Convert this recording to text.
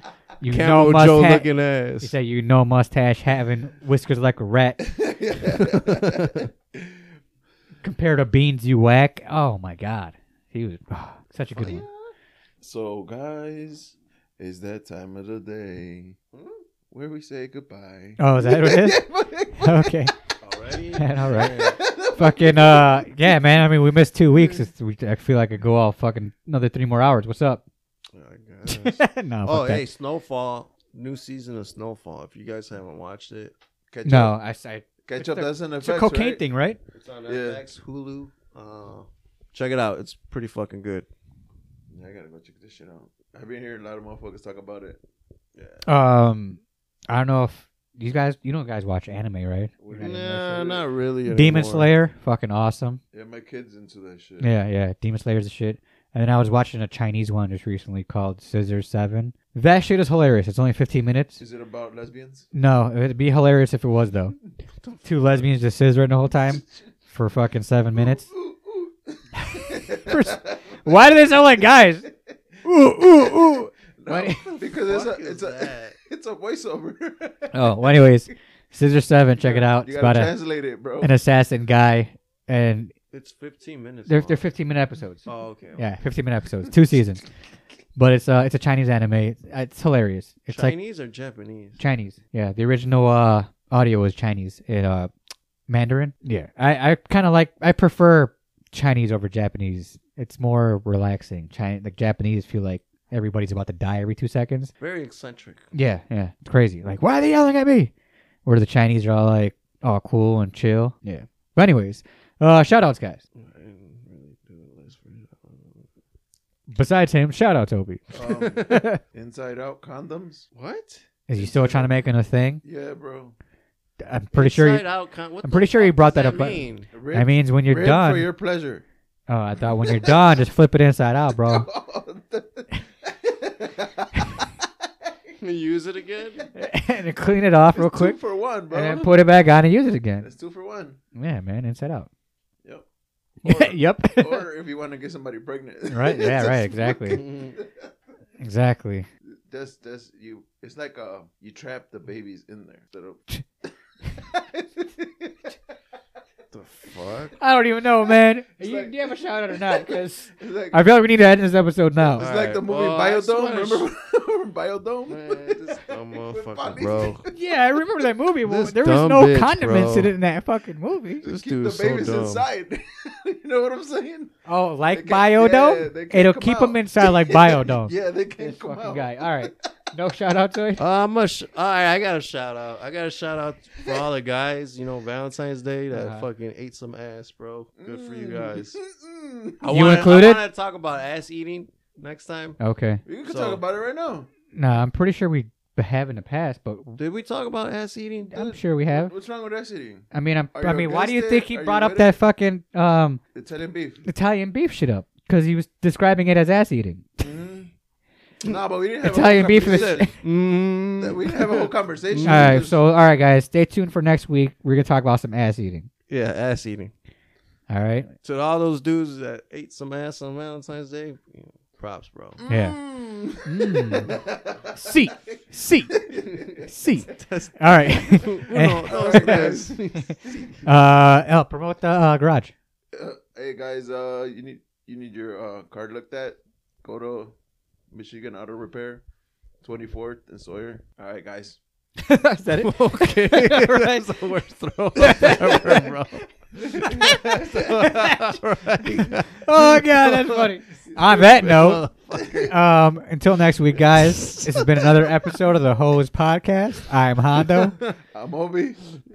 You Camo know must Joe ha- looking He ass. said, you know mustache having whiskers like a rat compared to beans you whack. Oh my god, he was ah, such a good one. so, guys, it's that time of the day Hmm? where we say goodbye. Oh, is that what it is? okay. Already? Man, all right. fucking uh, yeah, man. I mean, we missed two weeks. It's, we, I feel like I go all fucking another three more hours. What's up? no. fuck Oh, that. hey, Snowfall. New season of Snowfall. If you guys haven't watched it, Ketchup, No, I, I ketchup. That's an it's a effect. cocaine right? thing, right? it's on FX, Hulu. Uh, check it out. It's pretty fucking good. Yeah, I gotta go check this shit out. I've been hearing a lot of motherfuckers talk about it. Um, I don't know if you guys, you don't guys watch anime, right? What do you Nah, think? not really. Demon anymore. Slayer, fucking awesome. Yeah, my kid's into that shit. Yeah, yeah. Demon Slayer's the shit. And then I was watching a Chinese one just recently called Scissors Seven. That shit is hilarious. It's only fifteen minutes. Is it about lesbians? No, it'd be hilarious if it was though. Two lesbians just scissoring the whole time for fucking seven minutes. Ooh, ooh. First- Why do they sound like guys? Ooh, ooh, ooh. No, because it's Fuck a is it's a that? it's a voiceover. Oh, well, anyways, Scissors Seven, check it out. You It's gotta about a, translate it, bro. an assassin guy, and It's 15 minutes. they're long. they're fifteen minute episodes. Oh, okay. Yeah, fifteen minute episodes, two seasons. But it's uh it's a Chinese anime. It's hilarious. It's like Chinese or Japanese? Chinese. Yeah, the original uh, audio was Chinese in uh, Mandarin. Yeah, I, I kind of like I prefer Chinese over Japanese. It's more relaxing. Chinese like Japanese feel like everybody's about to die every two seconds. Very eccentric. Yeah, yeah, it's crazy. Like, why are they yelling at me? Where the Chinese are all like, all cool and chill. Yeah. But anyways, uh, shout outs, guys. I didn't really do a list for that. Besides him, shout out Toby. Um, Is inside out condoms. What? he still trying to make it a thing? Yeah, bro. I'm pretty sure. Inside You, Out, con- what I'm the pretty sure he fuck brought does that up, but- mean? Rib, that means when you're rib done. for your pleasure. oh, I thought when you're done, just flip it inside out, bro. Can you use it again? and then clean it off real It's quick, Two for one, bro. and then put it back on and use it again. That's two for one. Yeah, man, inside out. Yep. Or- yep. or if you want to get somebody pregnant. right. Yeah. Right. Exactly. Exactly. That's that's you. It's like uh, you trap the babies in there. instead of- the fuck? I don't even know, man. It's You, like- do you have a shout out or not? Because it's like, I feel like we need to end this episode it's now. All like the right, movie well, I Biodome. swear- Remember Biodome? Man, this dumb With motherfucker, Bobby. bro. Yeah, I remember that movie. Well, This there was dumb no bitch, condiments bro. in it in that fucking movie. This Keep dude the is so babies dumb. inside. you know what I'm saying? Oh, like They can't- yeah, they Biodome? can't It'll come keep out. them inside like Biodome. Yeah, they can't This come fucking out. guy. All right. No shout out to it. Uh, I'm a sh- all right, I got a shout out. I got a shout out for all the guys, you know, Valentine's Day that Uh-huh. fucking ate some ass, bro. Good for you Mm. guys. Mm-mm. I You wanna, included? I want to talk about ass eating next time. Okay. You can So- talk about it right now. No, I'm pretty sure we have in the past, but Did we talk about ass eating? I'm sure we have. What's wrong with that city? I mean, I'm, Are you I mean, why do you against think it? he Are you brought with up it? that fucking um, Italian beef. Italian beef shit up? Because he was describing it as ass eating. Mhm. nah, but we didn't have Italian a whole beef is. conversation. Mm. We didn't have a whole conversation. all right, Just- so all right, guys, stay tuned for next week. We're gonna talk about some ass eating. Yeah, ass eating. All right. To all those dudes that ate some ass on Valentine's Day, you know, props, bro. Yeah. Mm. Mm. C C C. That's All right. Eh. no, that's uh, El, promote the uh, garage. Uh, hey guys, uh, you need you need your uh, card looked at. Go to Michigan Auto Repair, 24th and Sawyer. All right, guys. Is that it? okay. Right. That's the worst throw up ever, bro. Alright. Oh god, that's funny. On that note, um, until next week, guys. This has been another episode of the Hose Podcast. I'm Hondo. I'm Obi.